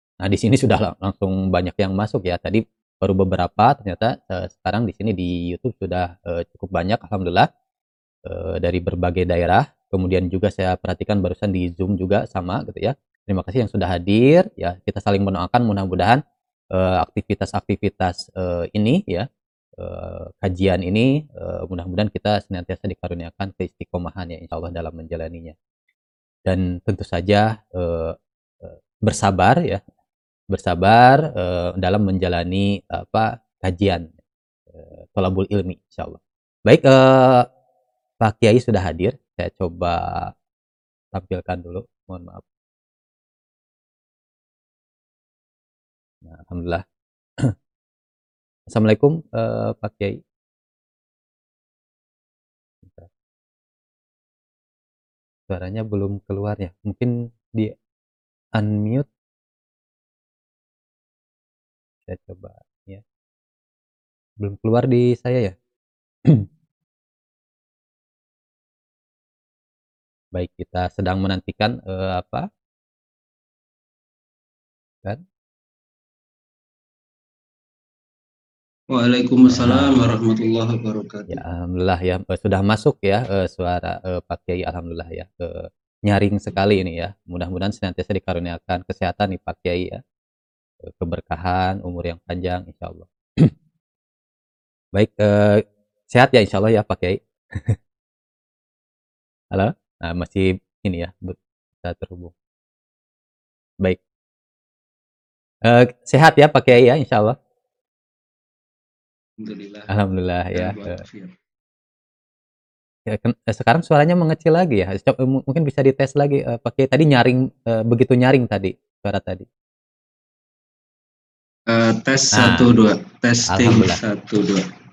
Nah di sini sudah lang langsung banyak yang masuk ya. Tadi baru beberapa, ternyata uh, sekarang di sini di YouTube sudah uh, cukup banyak, alhamdulillah uh, dari berbagai daerah kemudian juga saya perhatikan barusan di Zoom juga sama gitu ya. Terima kasih yang sudah hadir ya. Kita saling mendoakan mudah-mudahan uh, aktivitas-aktivitas uh, ini ya uh, kajian ini uh, mudah-mudahan kita senantiasa dikaruniakan keistiqomahan ya insya Allah dalam menjalaninya. Dan tentu saja uh, bersabar ya. Bersabar uh, dalam menjalani apa kajian uh, tolabul ilmi insya Allah. Baik uh, Pak Kiai sudah hadir. Saya coba tampilkan dulu. Mohon maaf. Nah, Alhamdulillah. Assalamualaikum uh, Pak Kiai suaranya belum keluar ya. Mungkin di unmute. Saya coba ya. Belum keluar di saya ya? Baik kita sedang menantikan uh, apa? Kan Waalaikumsalam warahmatullahi wabarakatuh. Ya, alhamdulillah ya eh, sudah masuk ya uh, suara uh, Pak Kiai alhamdulillah ya. Nyaring sekali ini ya. Mudah-mudahan senantiasa dikaruniakan kesehatan nih Pak Kiai ya. Keberkahan, umur yang panjang insya Allah. Baik, uh, sehat ya insya Allah ya Pak Kiai. Halo? Nah, masih ini ya, bisa terhubung. Baik. Uh, sehat ya Pak Kiai ya, insya Allah. Alhamdulillah. Alhamdulillah ya. ya eh, sekarang suaranya mengecil lagi ya. Coba, mungkin bisa dites lagi uh, Pak Kiai. Tadi nyaring uh, begitu nyaring tadi suara tadi. Uh, tes nah, satu dua, testing satu dua.